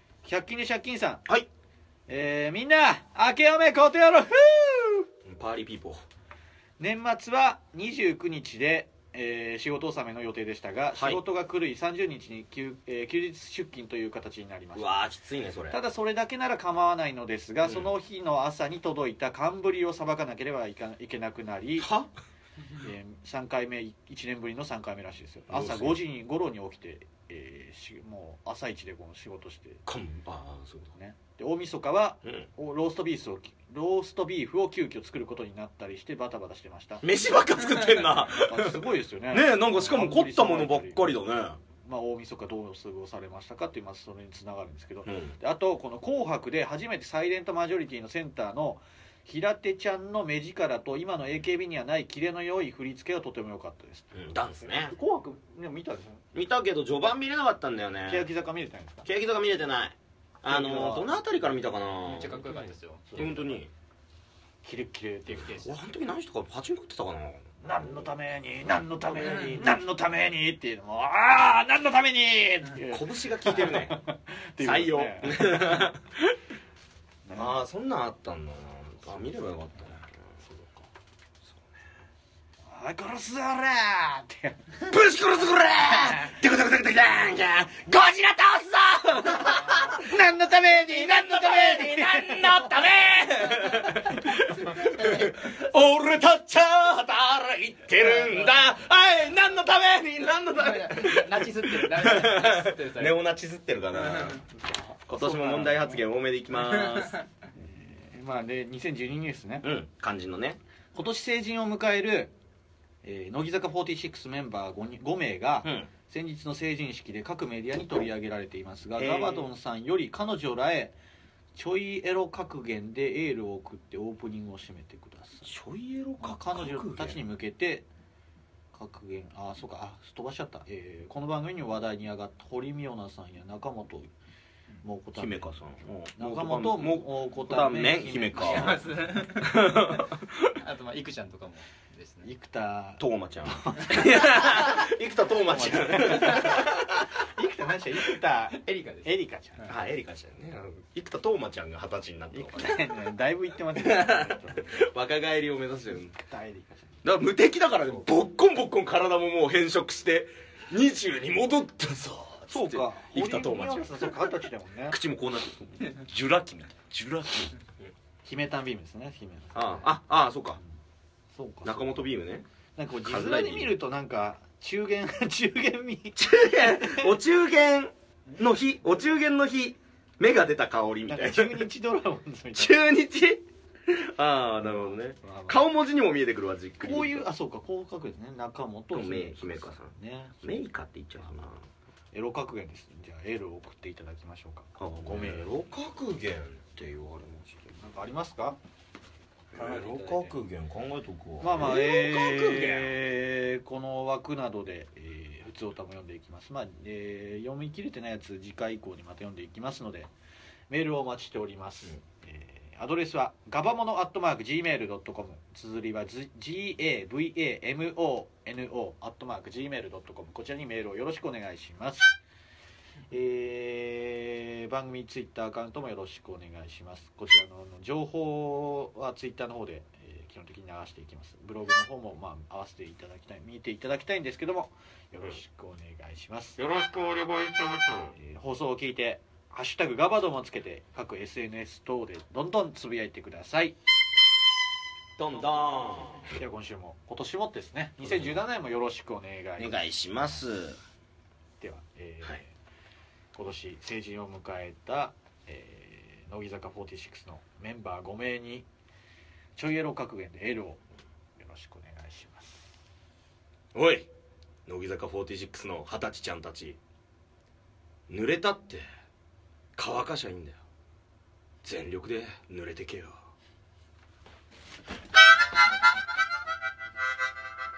100均で借金さんはいえーみんな明けおめことよろふうパーリーピーポー年末は29日で、えー仕事納めの予定でしたが、はい仕事が狂い30日に休,、えー休日出勤という形になりまうしたわーきついねそれただそれだけなら構わないのですが、うんその日の朝に届いた寒ぶりをさばかなければいかいけなくなり、はえ3回目1年ぶりの3回目らしいですよどうす朝る5時に5時に起きて、えーしもう朝一でこの仕事して、こんああそういうこね、で大晦日はとうんおローストビーフをローストビーフを急遽作ることになったりしてバタバタしてま した飯ばっか作ってんなあすごいですよねねえなんかしかも凝ったものばっかりだまあ大晦日どう過ごされましたかっていうまあそれにつながるんですけど、ねうんであとこの「紅白」で初めてサイレントマジョリティのセンターの平手ちゃんの目力と今の AKB にはないキレの良い振り付けがとても良かったですうんダンスね紅白ね見たでしょ見たけど序盤見れなかったんだよね欅坂見れてないんですか欅坂見れてないあ欅坂のーどの辺りから見たかなめっちゃかっこよかったですよ本当にキレッキレっていう俺あの時何してたかパチンコ打ってたかな何のために何のために何のためにっていうのもああ何のためにっていう拳が効いてるねっていうことですねね ああそんなんあったんだなあ見ればよかったねあ殺すぞおらーってぶち殺すこれデコデコデコデコデンデンゴジラ倒すぞ何のために何のために何のため俺たちは働いてるんだあい何のために何のためにナチスってるダメだナチスってるそれネオナチスってるかな今年も問題発言多めでいきますまあね2012ニュースねうん肝心のね今年成人を迎える、えー乃木坂46メンバー 5, 人5名がうん先日の成人式で各メディアに取り上げられていますが、へーガバドンさんより彼女らへちょいエロ格言でエールを送ってオープニングを締めてくださいちょいエロまあ彼女たちに向けて格言あそうかあ飛ばしちゃった、えーこの番組に話題に上がった堀美央奈さんや中本もうこた姫香さん中本もうこもうこたためめ姫香違いますあとまあいくちゃんとかもですね生田トーマちゃん生田トーマちゃん生田何でした生田エリカですエリカちゃんあ エリカちゃんねあの生田斗真ちゃんが二十歳になったのかなだいぶ行ってますね。 若返りを目指してるあだから無敵だからねボッコンボッコン体ももう変色して20に戻ったぞそうか。生田斗真ちゃんそうか、二十歳だもんね。口もこうなってるジュラキみたいジュラキ姫タンビームですね、姫。ああああそうかそうか。中本ビームねなんかこう、字面で見ると、なんか、中元、中元み。中元お中元の日お中元の日芽が出た香りみなたんいなか中日ドラゴンズみたい中日ああなるほどねなまあまあ。顔文字にも見えてくるわじっくりこういう、あ、そうか、こう書くですね。中本め姫香さん。ね。メイカって言っちゃうかなエロ格言です。じゃあ、エールを送っていただきましょうか。あごめんエロ格言って言われましなんかありますかたエロ格言考えとくわまあまあ、エロ格言えーこの枠などで、えー普通歌も読んでいきますまあ、えー読み切れてないやつ次回以降にまた読んでいきますのでメールをお待ちしております、えーアドレスはガバモノアットマーク Gmail.com 綴りはず GAVAMONO アットマーク Gmail.com こちらにメールをよろしくお願いしますえー番組ツイッターアカウントもよろしくお願いしますこちらのあの情報はツイッターの方で、えー基本的に流していきますブログの方も、まあ、合わせていただきたい見ていただきたいんですけどもよろしくお願いします、よろしくお願いしますえー放送を聞いて「ハッシュタグガバドン」をつけて各 SNS 等でどんどんつぶやいてくださいどんどんでは今週も今年もですね2017年もよろしくお願いお願いしますでは、えーはい今年成人を迎えた、えー乃木坂46のメンバー5名にちょいエロ格言でエールをよろしくお願いしますおい乃木坂46の二十歳ちゃんたち濡れたって乾かしゃいいんだよ全力で濡れてけよ